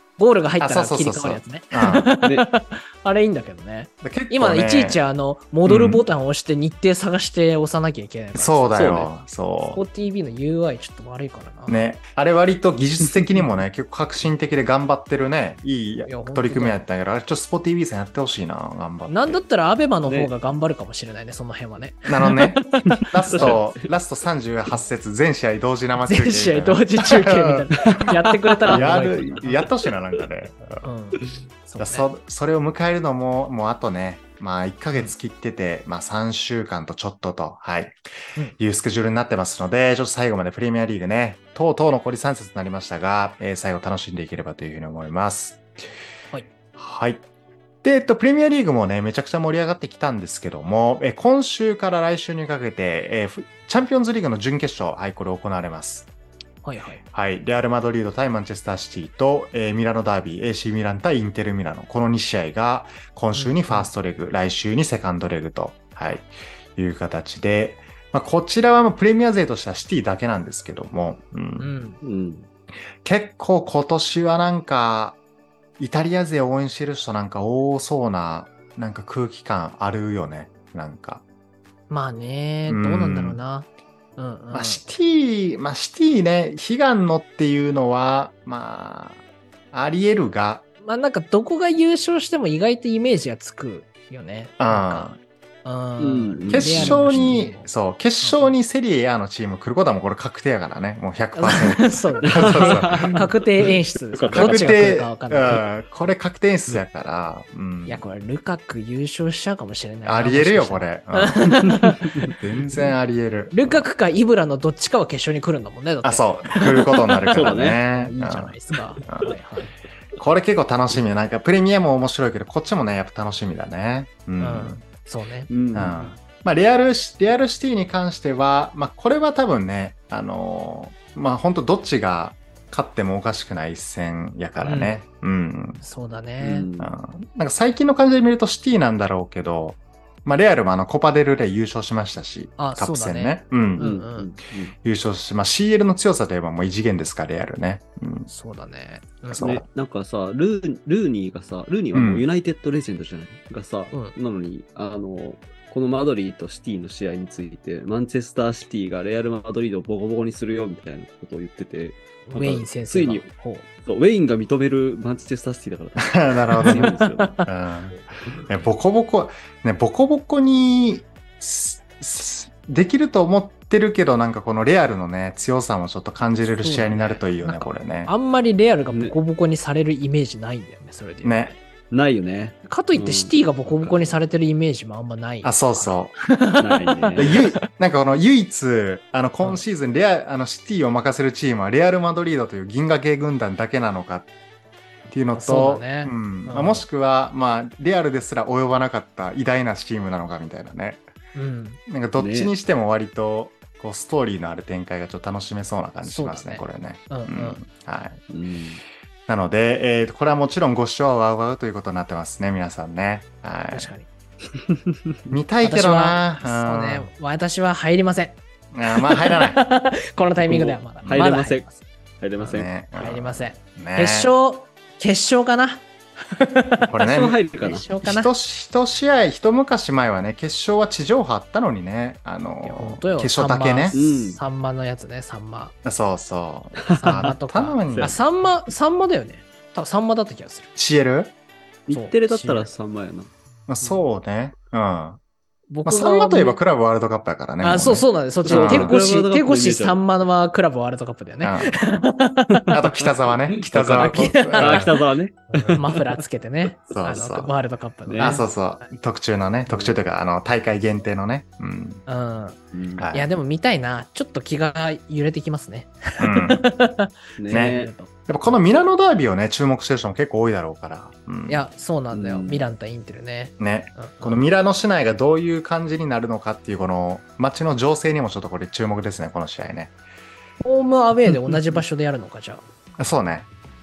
ゴールが入ったらあそう切そりう替そわうるやうつね。ん ね。あれいいんだけどね。で結構ね今、いちいちあの、戻るボタンを押して日程探して押さなきゃいけないから。そうだそうよそう 4TV の UI ちょっと悪いからな。。ねあれ割と技術的にもね結構革新的で頑張ってるねいいや本当だ取り組みやったんやけどあれちょっとスポ TV さんやってほしいな頑張ってなんだったらアベマの方が頑張るかもしれないね、その辺はね。なの ねラストラスト38節全試合同時生中継みたい全な試合同時中継みたいな。やってくれたらやありがたいる やってほしいな、なんかね。うん。そうそねそれを迎えるのも、もうあとね、まあ1ヶ月切ってて、まあ3週間とちょっとと、はい、うんいうスケジュールになってますので、ちょっと最後までプレミアリーグね、とうとう残り3節になりましたが、えー最後楽しんでいければというふうに思います。はい。はい。で、えっと、プレミアリーグもね、めちゃくちゃ盛り上がってきたんですけども、え今週から来週にかけて、えーふチャンピオンズリーグの準決勝、はい、これ行われます。はいはい。はい、レアル・マドリード対マンチェスター・シティと、えーミラノダービー、AC ミラン対インテル・ミラノ、この2試合が今週にファーストレグ、来週にセカンドレグと、はい、いう形で、まあ、こちらはまあプレミア勢としてはシティだけなんですけども、うんうん。うん。結構今年はなんか、イタリア勢を応援してる人なんか多そうな、なんか空気感あるよね、なんか。まあね、どううんなんだろうな。うんうん。まあ、シティ、まあ、シティね、悲願のっていうのは、まあ、あり得るが、まあなんかどこが優勝しても意外とイメージがつくよね。あなんかうんうん。決勝レアルにの、シそう、決勝にセリエ A のチーム来ることはもうこれ確定やからね、 もうティ100%。もそそうう。そうそう確定演出です。どっ確ちが来定、るかわかんなうん、これ確定演出やから、うんい。いや、これ、ルカク優勝しちゃうかもしれないな。あり得るよ、もしかこしたら。れ。うん全然あり得る。 ルカクかイブラのどっちかは決勝に来るんだもんね。だってあ、そう、来ることになるからそうだね。いいじゃないうんですか。あはいはい。これ結構楽しみ。なんかプレミアも面白いけど、こっちもね、やっぱ楽しみだね。う。うんん。そうね。うん。うんまあ、レアルシ、レアルシティに関しては、まあ、これは多分ね、あのーまあ、本当どっちが勝ってもおかしくない一戦やからね。うん。そうだうね。うんんなんか最近の感じで見るとシティなんだろうけど、まあ、レアルもあの、コパデルレイ優勝しましたし、あカップ戦ね。そうだねうん。うんうん優勝し、まあ、CL の強さといえばもう異次元ですから、レアルね。 うん。そうだね。うんそうね、なんかさルー、ルーニーがさ、ルーニーはもううんユナイテッドレジェンドじゃない、がさ、うなのに、あの、このマドリーとシティの試合について、マンチェスターシティがレアル・マドリードをボコボコにするよみたいなことを言ってて、ウェイン先つ生いが。にほうそうウェインが認めるマンチェスターシティだかなるほ ら、ど強いんね。ですよ。うんねボコボコ、ね、ボコボコにすすできると思ってるけど、なんかこのレアルのね、強さもちょっと感じれる試合になるといいよね、そこれねあ。んまりレアルがボコボコにされるイメージないんだよね、それで。ね。ないよね。かといってシティがボコボコにされてるイメージもあんまない。あ、そうそ。ないう ね。ゆなんかこの唯一、あの、今シーズンレア、あの、シティを任せるチームはレアル・マドリードという銀河系軍団だけなのかっていうのそと、うだねんまうあんもしくは、まあ、レアルですら及ばなかった偉大なチームなのかみたいなね。うん。なんかどっちにしても割と、こうストーリーのある展開がちょっと楽しめそうな感じしますね、そこうれね。うんうんはい。うんなので、えーこれはもちろんご視聴はワウワウということになってますね、皆さんね。はい確。かに。見たいけどな。私はそうね。私は入りません。 うん。あーまあ入らない。このタイミングではまだ。入れませんだ 入れません。ね入りません。うんね決勝、決勝かなこれ多少ね。入るか決な。勝かな一し一試合、一昔前はね、決勝は地上波あったのにね、あいやの本当ー、よ決勝だけねサ。ンマサンマのやつね、サンマ。そうそう。サンマとあったのか。にあ、サンマ、サンマだよね。多分サンマだった気がする。 CL? 日テレだったら3万やな。まあそうね。うん。ま僕あ、はサンマといえばクラブワールドカップだからね。もねあ、そうそうなんです。そっちうん。手クラブワール越、ドカップ手のイメージ越さんまはクラブワールドカップだよね。 うんあと北沢ね。北沢。ああー、北沢ね。マフラーつけてね。そうそうあのワールドカップのね。ねあ、そうそう。特注のね。特注というか、あの、大会限定のね。うん。うん。うんはいいや、でも見たいな。ちょっと気が揺れてきますね。うんやっねぱこのミラノダービーをね、注目してる人も結構多いだろうから。うんい。や、そうなんだよ。うんミラン対インテルね。ね。うんこのミラノ市内がどういう感じになるのかっていう、この街の情勢にもちょっとこれ注目ですね、この試合ね。ホームアウェイで同じ場所でやるのか、じゃあ。あそうね。